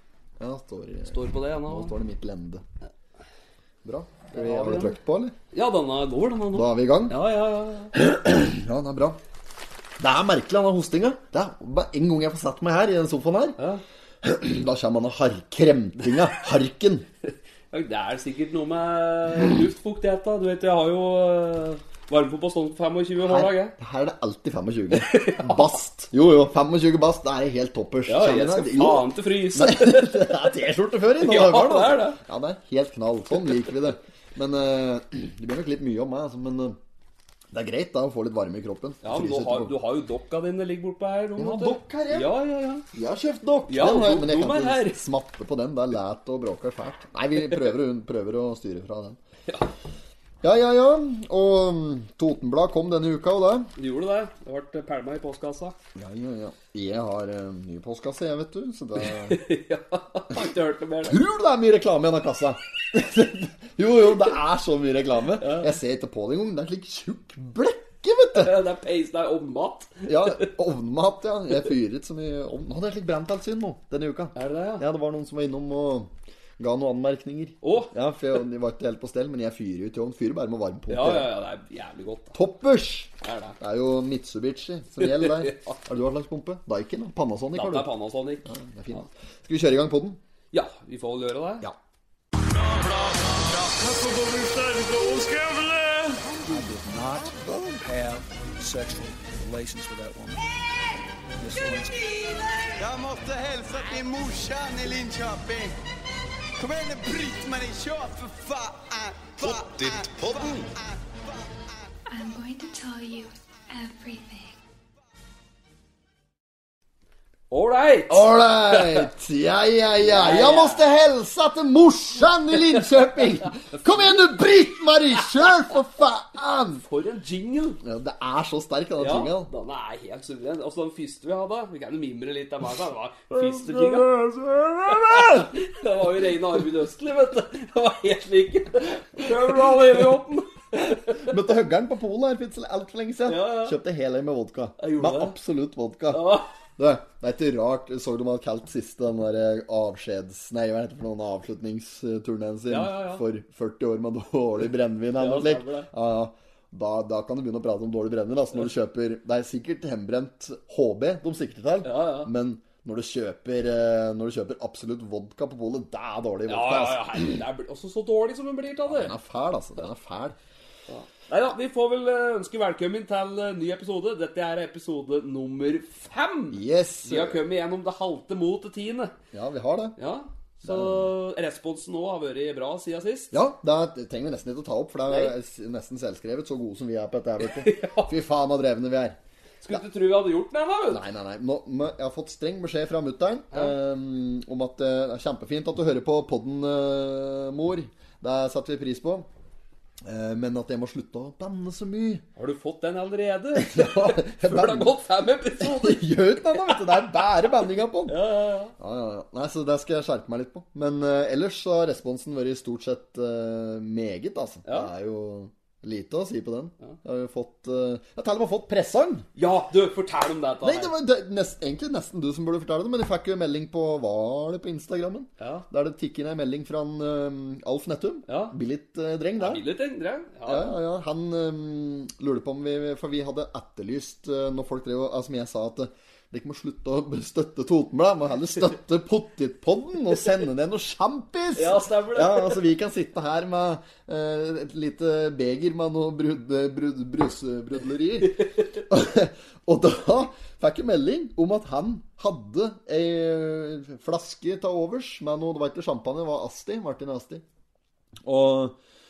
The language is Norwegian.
Ja, står, Står på det ennå. Nå står det mitt lende. Bra. Skal vi- Ja, Har du ja. trykt på, eller? Ja, denne går, denne nå. Da er vi i gang. Ja, ja, ja. ja. Ja, det er bra. Det er merkelig, denne hostinga. Det er bare en gang jeg får satt meg her, i den sofaen her, ja. da kommer denne har kremtinga. Harken. Ja, Det er sikkert noe med luftfuktighet, da. Du vet, jeg har jo eh, varme på Boston 25 hver Her, dag, jeg. her er det alltid 25. Bast. Jo, jo. 25 bast, det er helt toppers. Ja, jeg skal faen til fryse. det er T-skjorte før i noen Ja, dager, da. det er det. Ja, det er helt knall. Sånn liker vi det. Men eh, Det blir nok litt mye om meg, altså, men eh, det er greit da å få litt varme i kroppen. Ja, men du Fryse har, etterpå. du har jo dokka dine ligger bortpå her. Du, har vet du. dokk her, ja. ja. Ja, ja, Jeg har kjøpt nok. Ja, den har, jeg- do- men jeg dum kan er her. ikke smatte på den. Det er læt og bråker fælt. Nei, vi prøver, å- prøver å styre fra den. Ja. Ja, ja, ja. Og mm, Totenblad kom denne uka, og det. Du gjorde det. Det ble pælma i postkassa. Ja, ja, ja. Jeg har eh, ny postkasse, jeg, vet du. Så det ja, har ikke hørt noe mer. Tror du det er mye reklame i denne kassa? jo, jo, det er så mye reklame. Jeg ser ikke på det engang. Det er slik tjukk blekke, vet du. Det er peis, det er ommat. Ja, ovnmat, ja. Jeg fyrer ikke så mye ovn. Nå hadde jeg slik branntilsyn nå, denne uka. Er det det, ja? Ja, det var noen som var innom og ga noen anmerkninger. Å! Ja, for jeg, de var ikke helt på stell, men jeg fyrer jo til ovn. Fyrer bare med varmepumpe. Ja, ja, ja, det er jævlig godt. da. Toppers! Det er det. Det er jo Mitsubishi som gjelder der. Har du hva slags pumpe? Daikin? da? Panasonic? har Dette er du? Panasonic. Det er fint. Skal vi kjøre i gang på den? sånn, Ja, vi får vel gjøre det. Ja. not have sexual relations with that woman. Miss Lewinsky. Jeg måtte hilse til morsan i Linköping. Kom igjen, Britt-Marie, kjør, for faen! Pottit-podden! I'm going to tell you everything. Ålreit! Ålreit! Ja, ja, ja. Jeg måtte hilse til morsan i Linköping! Kom igjen, du Britt-Marie! Kjør, for faen! For en jingle! Ja, det er så sterk, denne Ja, jingelen. den er helt suveren. Altså, den første vi hadde Vi kan jo mimre litt av meg, da. Det var første jingle. Det var jo rene Arvid Østli, vet du. Det var helt lik. Prøver du all evigheten? Møtte huggeren på polet her for ikke så altfor lenge siden. Ja, ja. Kjøpte hel øy med vodka. Jeg gjorde Med det. absolutt vodka. Ja. Du, det er ikke rart. Så du de hadde kalt siste den der avskjeds... Nei, hva heter det for noen avslutningsturneen sin? Ja, ja, ja. For 40 år med dårlig brennevin eller Ja, noe slikt. stemmer det. Ja, ja. Da, da kan du begynne å prate om dårlig brennevin. Altså når du kjøper Det er sikkert hembrent HB de sikter til, Ja, ja. men når du, kjøper, eh, når du kjøper absolutt vodka på polet, det er dårlig Ja, vodka. ja, ja, altså. herregud, det er også så dårlig som hun blir av det. Den er fæl, altså. Den er fæl. Nei da, vi får vel eh, ønske velkommen til eh, ny episode. Dette er episode nummer fem. Yes! Vi har kommet gjennom det halte mot det tiende. Ja, vi har det. Ja, så responsen nå har vært bra siden sist. Ja, det trenger vi nesten ikke å ta opp, for det er s- nesten selvskrevet, så gode som vi er på dette her, vet du. Fy faen så drevne vi er. Skulle ikke tro vi hadde gjort det, da. vet du. Nei, nei, nei. Nå, må- jeg har fått streng beskjed fra mutter'n ehm, om at eh, det er kjempefint at du hører på podden, eh, mor. Det setter vi pris på. Eh, men at jeg må slutte å banne så mye. Har du fått den allerede? Ja, jeg Før det har banner. gått fem episoder! Gjør ikke det, vet du. Det er bare banninga på den. Ja, ja, ja. Ja, ja, ja. Nei, så det skal jeg skjerpe meg litt på. Men eh, ellers så har responsen vært stort sett eh, meget, altså. Ja. Det er jo lite å si på den. Jeg har jo fått eh, Jeg har til og med fått presang! Ja, du, fortell om dette. Nei, det var det, er nest, egentlig nesten du som burde fortelle det, men jeg fikk jo en melding på Var det på Instagrammen? Ja. Der det tikket inn ei melding fra en, eh, Alf Nettum. Ja. Billigt eh, dreng der. Vil du tenke det? Ja, Ja. ja, ja. Han um, lurte på om vi For vi hadde etterlyst eh, når folk drev og altså, Som jeg sa at eh, dere må slutte å støtte Totenblad. Må heller støtte Pottitpodden og sende ned noe sjampis! Ja, stemmer det. Ja, altså, vi kan sitte her med eh, et lite beger med noe brud, brud, brusebrudleri. og da fikk jeg melding om at han hadde ei eh, flaske til overs med noe Det var ikke champagne, det var Asti. Martin Asti. Og